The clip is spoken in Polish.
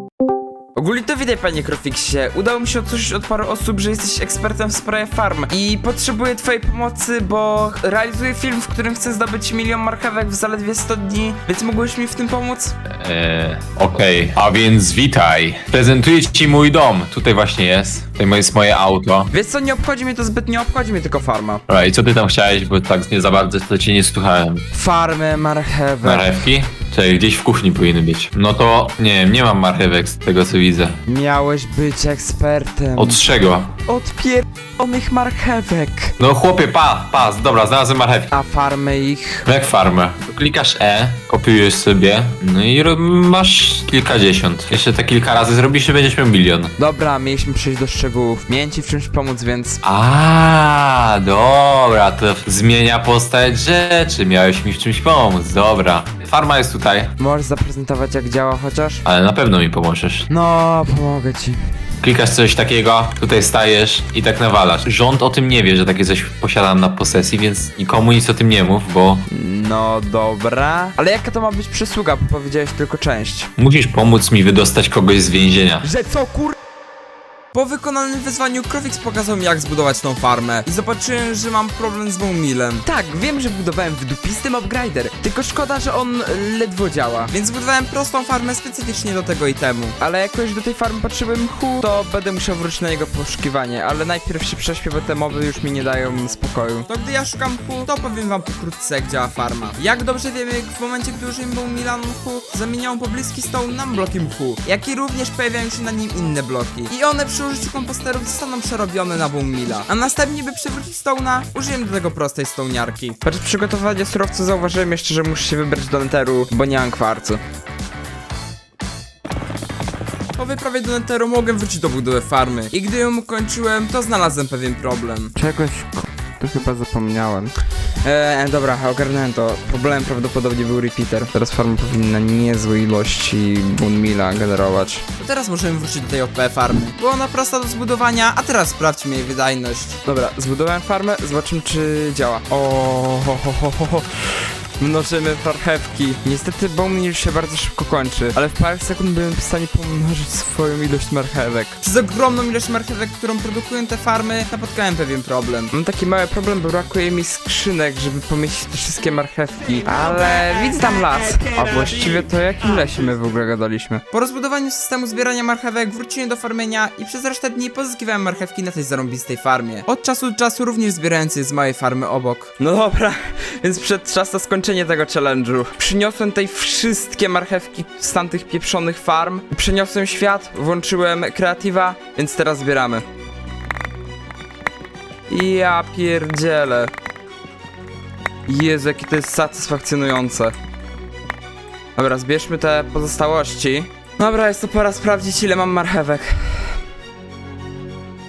Ogólnie to widać, panie Krofixie. Udało mi się odsłyszeć od paru osób, że jesteś ekspertem w sprawie farm. I potrzebuję twojej pomocy, bo realizuję film, w którym chcę zdobyć milion marchewek w zaledwie 100 dni, więc mógłbyś mi w tym pomóc? Eee, Okej, a więc witaj. Prezentuję ci mój dom. Tutaj właśnie jest. Tutaj jest moje auto. Wiesz co, nie obchodzi mnie to zbyt, nie obchodzi mnie tylko farma. Dobra, i co ty tam chciałeś, bo tak nie za bardzo to cię nie słuchałem. Farmę marchewek. Marchewki? Czyli gdzieś w kuchni powinny być. No to nie wiem, nie mam marchewek z tego co widzę. Miałeś być ekspertem. Od czego? Od pierdolonych marchewek. No chłopie, pa, pas, dobra, znalazłem marchewki. A farmę ich... No Jak farmę? Klikasz E, kopiujesz sobie, no i ro- masz kilkadziesiąt. Jeszcze te kilka razy zrobisz i będziesz miał milion. Dobra, mieliśmy przejść do szczegółów. Miałem ci w czymś pomóc, więc... A, dobra, to zmienia postać rzeczy. Miałeś mi w czymś pomóc, dobra. Farma jest tutaj, Możesz zaprezentować jak działa chociaż? ale na pewno mi pomożesz. No, pomogę ci. Klikasz coś takiego, tutaj stajesz i tak nawalasz. Rząd o tym nie wie, że takie coś posiadam na posesji, więc nikomu nic o tym nie mów, bo No dobra. Ale jaka to ma być przysługa, bo powiedziałeś tylko część. musisz pomóc mi wydostać kogoś z więzienia. Że co kur... Po wykonanym wyzwaniu Krofix pokazał mi jak zbudować tą farmę i zobaczyłem, że mam problem z Bowmillem. Tak, wiem, że budowałem wydupisty mobgrider, tylko szkoda, że on ledwo działa. Więc zbudowałem prostą farmę specyficznie do tego itemu. Ale jakoś do tej farmy potrzebuję mchu, to będę musiał wrócić na jego poszukiwanie, ale najpierw się prześpię, bo te mowy już mi nie dają spokoju. To gdy ja szukam mchu, to powiem wam pokrótce jak działa farma. Jak dobrze wiemy, w momencie gdy użyjemy Bowmilla mchu, zamieniają pobliski stone na bloki mchu, jak i również pojawiają się na nim inne bloki. I one przy użyciu komposterów zostaną przerobione na Bowmilla. A następnie, by przywrócić stone'a, użyjemy do tego prostej stone'niarki. Podczas przygotowania surowca zauważyłem jeszcze, że muszę się wybrać do neteru, bo nie mam kwarcu. Po wyprawie do Netheru mogłem wrócić do budowy farmy. I gdy ją ukończyłem, to znalazłem pewien problem. Czegoś to chyba zapomniałem. Eee, dobra, ogarnąłem to. Problemem prawdopodobnie był repeater. Teraz farma powinna niezłe ilości Boonmilla generować. To teraz możemy wrócić do tej OP farmy. Była ona prosta do zbudowania, a teraz sprawdźmy jej wydajność. Dobra, zbudowałem farmę, zobaczymy czy działa. O, ho, ho, ho, ho. Mnożymy marchewki. Niestety Bowman już się bardzo szybko kończy, ale w parę sekund byłem w stanie pomnożyć swoją ilość marchewek. Przez ogromną ilość marchewek, którą produkują te farmy, napotkałem pewien problem. Mam taki mały problem, bo brakuje mi skrzynek, żeby pomieścić te wszystkie marchewki. Ale widzę tam las. A właściwie to jakim lesie my w ogóle gadaliśmy? Po rozbudowaniu systemu zbierania marchewek wróciłem do farmienia i przez resztę dni pozyskiwałem marchewki na tej zarąbistej farmie. Od czasu do czasu również zbierając je z małej farmy obok. No dobra, więc przed czas na skończenie tego challenge'u. Przyniosłem tutaj wszystkie marchewki z tamtych pieprzonych farm. Przeniosłem świat, włączyłem kreatywa, więc teraz zbieramy. Ja pierdzielę. Jezu, jakie to jest satysfakcjonujące. Dobra, zbierzmy te pozostałości. Dobra, jest to pora sprawdzić, ile mam marchewek.